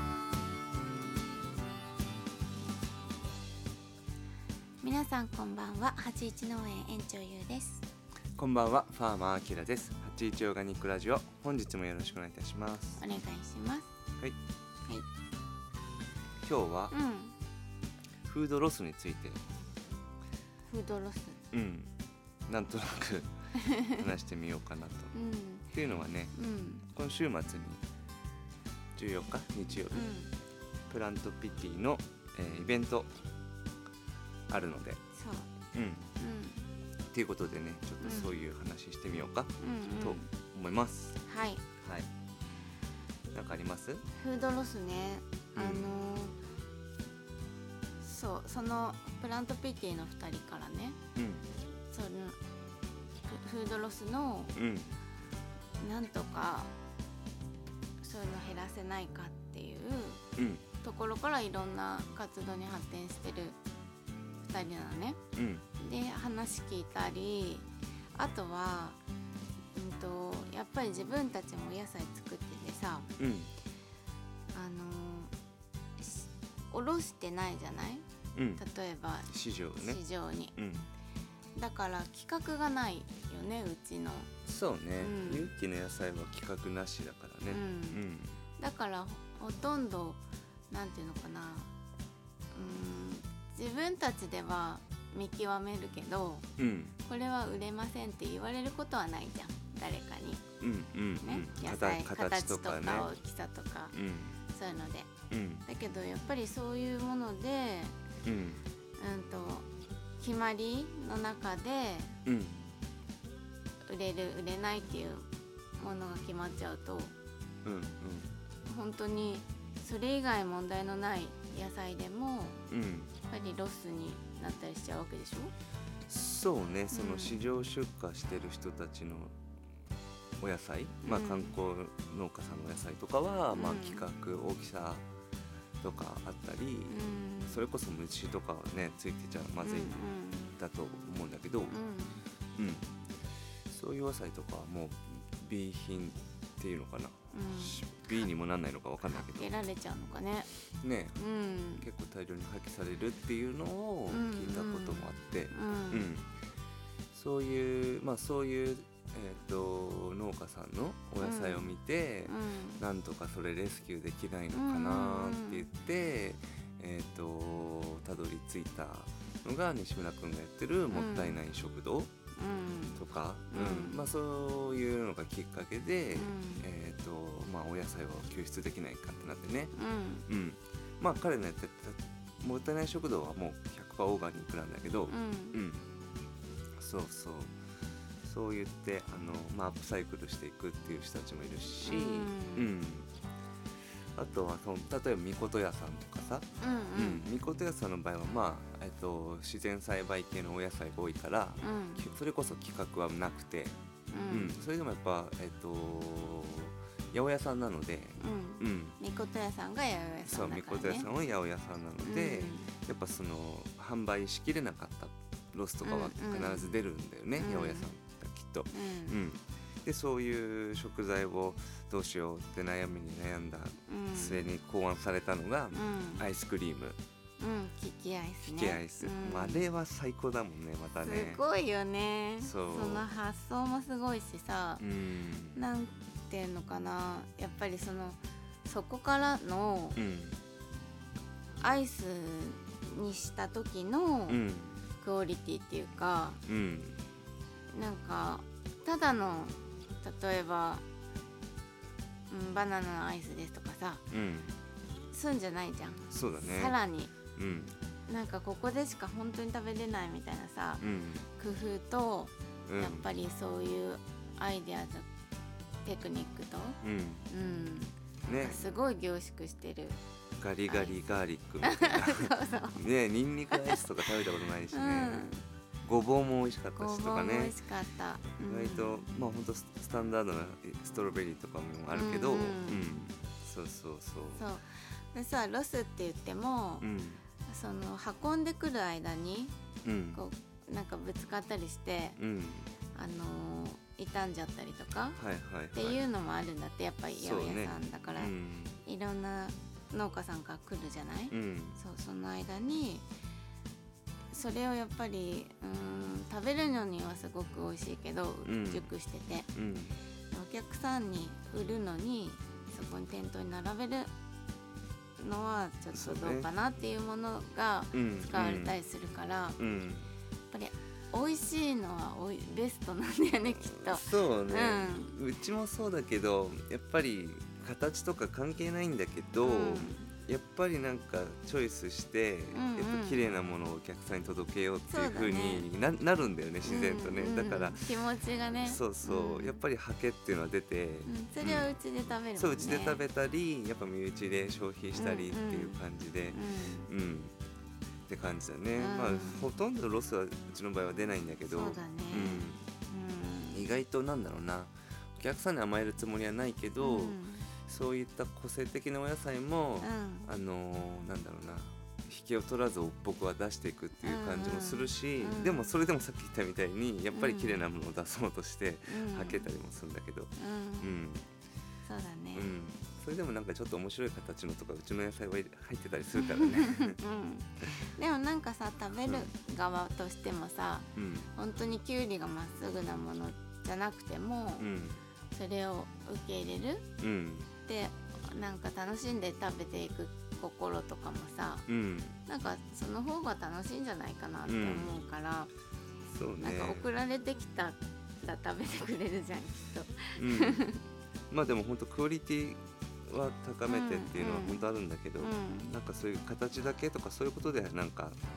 皆さんこんばんは八一農園園長ゆうですこんばんは、ファーマーアキラです。八一オーガニックラジオ、本日もよろしくお願いいたしますお。願いしますはい、はい今日はうんフードロスについて、フードロスうん、なんとな く話してみようかなと。っうんていうのはね、うん今週末に14日日曜日、うんプラントピティの、えーイベントあるので、そううん、うっていうことでね、ちょっとそういう話してみようかんうんとうん思います。はいはい。なんかあります？フードロスね、うんあのーそうそのプラントピティの2人からねうん、そのフフードロスのうん、なんとかそういうの減らせないかっていううん、ところからいろんな活動に発展してる2人なのね。うん、で話聞いたりあとは、うん、とやっぱり自分たちもお野菜作っててさ、うん。あのーしおろしてないじゃないうん、例えば市場ね。市場にうん、だから規格がないよねうちの、そうねうん。有機の野菜は規格なしだからうね。ん、ん、だからほほとんどなんていうのかなうーん自分たちでは見極めるけどうん、これは売れませんって言われることはないじゃん誰かにうん、うん、ね、うん。野か菜た形とかね。大きさとかうん、そういうのでうん、だけどやっぱりそういうものでうん、うんと決まりの中でうん、売れる売れないっていうものが決まっちゃうとうん、本当にそれ以外問題のない野菜でもうん、うん。やっぱりロスになったりしちゃうわけでしょそうね、そうんの市場出荷してる人たちの。お野菜、まあうん観光農家さんのお野菜とかは、まあうん規格大きさとかあったりう、んそれこそ虫とかはねついてちゃまずいんだと思うんだけど、うんうんうん、そういう野菜とかはもう B 品っていうのかうんな、うん B にもなんないのかわかんないけ得どられちゃうのかねねうん結構大量に破棄されるっていうのを聞いたこともあって、ううんんそういうまあそういう、えー、と農家さんのお野菜を見て、うんなんとかそれレスキューできないのかなって言って、えー、とたどり着いたのが西村君がやってる「もったいない食堂」うんとか、うんうんまあ、そういうのがきっかけで、うんえーとまあ、お野菜を救出できないかってなってね、うんうんまあ、彼のやってたもったいない食堂はもう100%オーガニックなんだけど、ううんんそうそうそう言ってあの、まあ、アップサイクルしていくっていう人たちもいるし、うんうんあとはその例えばみこと屋さんとかさ、うんうんみこと屋さんの場合は、まあえっと自然栽培系のお野菜が多いから、うんきそれこそ企画はなくて、うんうんそれでもやっぱ、えっと八百屋さんなので、うんうん、みこと屋さんが八百屋そさうんだみからこねと屋さんは八百屋さんなので、やっぱその販売しきれなかったロスとかはうんうん必ず出るんだよね、うん八百屋さんだきっと。うんうんうん、でそういう食材をどうしようって悩みに悩んだうん末に考案されたのが、うん、アイスクリームうん、キキアイス引ね。きアイス、うんまああれは最高だもんねまたねす。ごいよね。そうの発想もすごいしさう、んなんていうのかな、やっぱりそのそこからのうんアイスにした時のうんクオリティっていうか、うんなんかただの例えば、うん、バナナのアイスですとかさ、うんすんじゃないじゃん。そうだねさらにうんなんかここでしか本当に食べれないみたいなさ、うん工夫とうんやっぱりそういうアイデアとテクニックと、うんうん、ねすごい凝縮してる。ガリガリガーリックみたい なねニンニクアイスとか食べたことないしうね、ん、ごぼうも美味しかっごたぼしうとかも美ね味しかった。意外と、まあほんとススタンダードなストロベリーとかもあるけど、ううんんそうそうそううん、そうでさロスって言っても、うんその運んでくる間にうんこうなんかぶつかったりして、うんあのー傷んじゃったりとかはいはいはいっていうのもあるんだってやっぱり八そう百ね屋さんだから、うんいろんな農家さんが来るじゃない、うんそうその間にそれをやっぱりうーん食べるのにはすごく美味しいけど、うん熟しててうんお客さんに売るのにそこに店頭に並べるのはちょっとどうかなっていうものがうん使われたりするから、うんうんやっぱり美味しいのはおいベストなんだ よねきっと。そうね、うちもそうだけどやっぱり形とか関係ないんだけど、うんやっぱりなんかチョイスしんて、うんやっぱ綺麗なものをお客さんに届けようっていう風そうにな,、なるんだよね自然とね、うんうんだから、気持ちがねそうそう、んやっぱりハケっていうのは出て、うんそれはうちで食べるもんねそううちで食べたりやっぱ身内で消費したりっていう感じでうんうん、って感じだね、うんまあほとんどロスはうちの場合は出ないんだけどそうだねうん、意外となんだろうなお客さんに甘えるつもりはないけど、うんそういった個性的なお野菜もう、んあのーなんだろうな引けを取らず僕は出していくっていう感じもするし、うんうんでもそれでもさっき言ったみたいにやっぱり綺麗なものを出そうとしてうんはけたりもするんだけど、うんうんそうだうねんそれでもなんかちょっと面白い形のとかうちの野菜は入ってたりする からね。うんでもなんかさ食べる側としてもさうん本当にきゅうりがまっすぐなものじゃなくてもうんそれを受け入れるうんってなんか楽しんで食べていく心とかもさうんなんかその方が楽しいんじゃないかなって思うから、そうなんねか送られてきたら食べてくれるじゃんきっと。うん、まあでも本当クオリティは高めてっていうのはうん本当あるんだけど、うんなんかそういう形だけとかそういうことではなんか、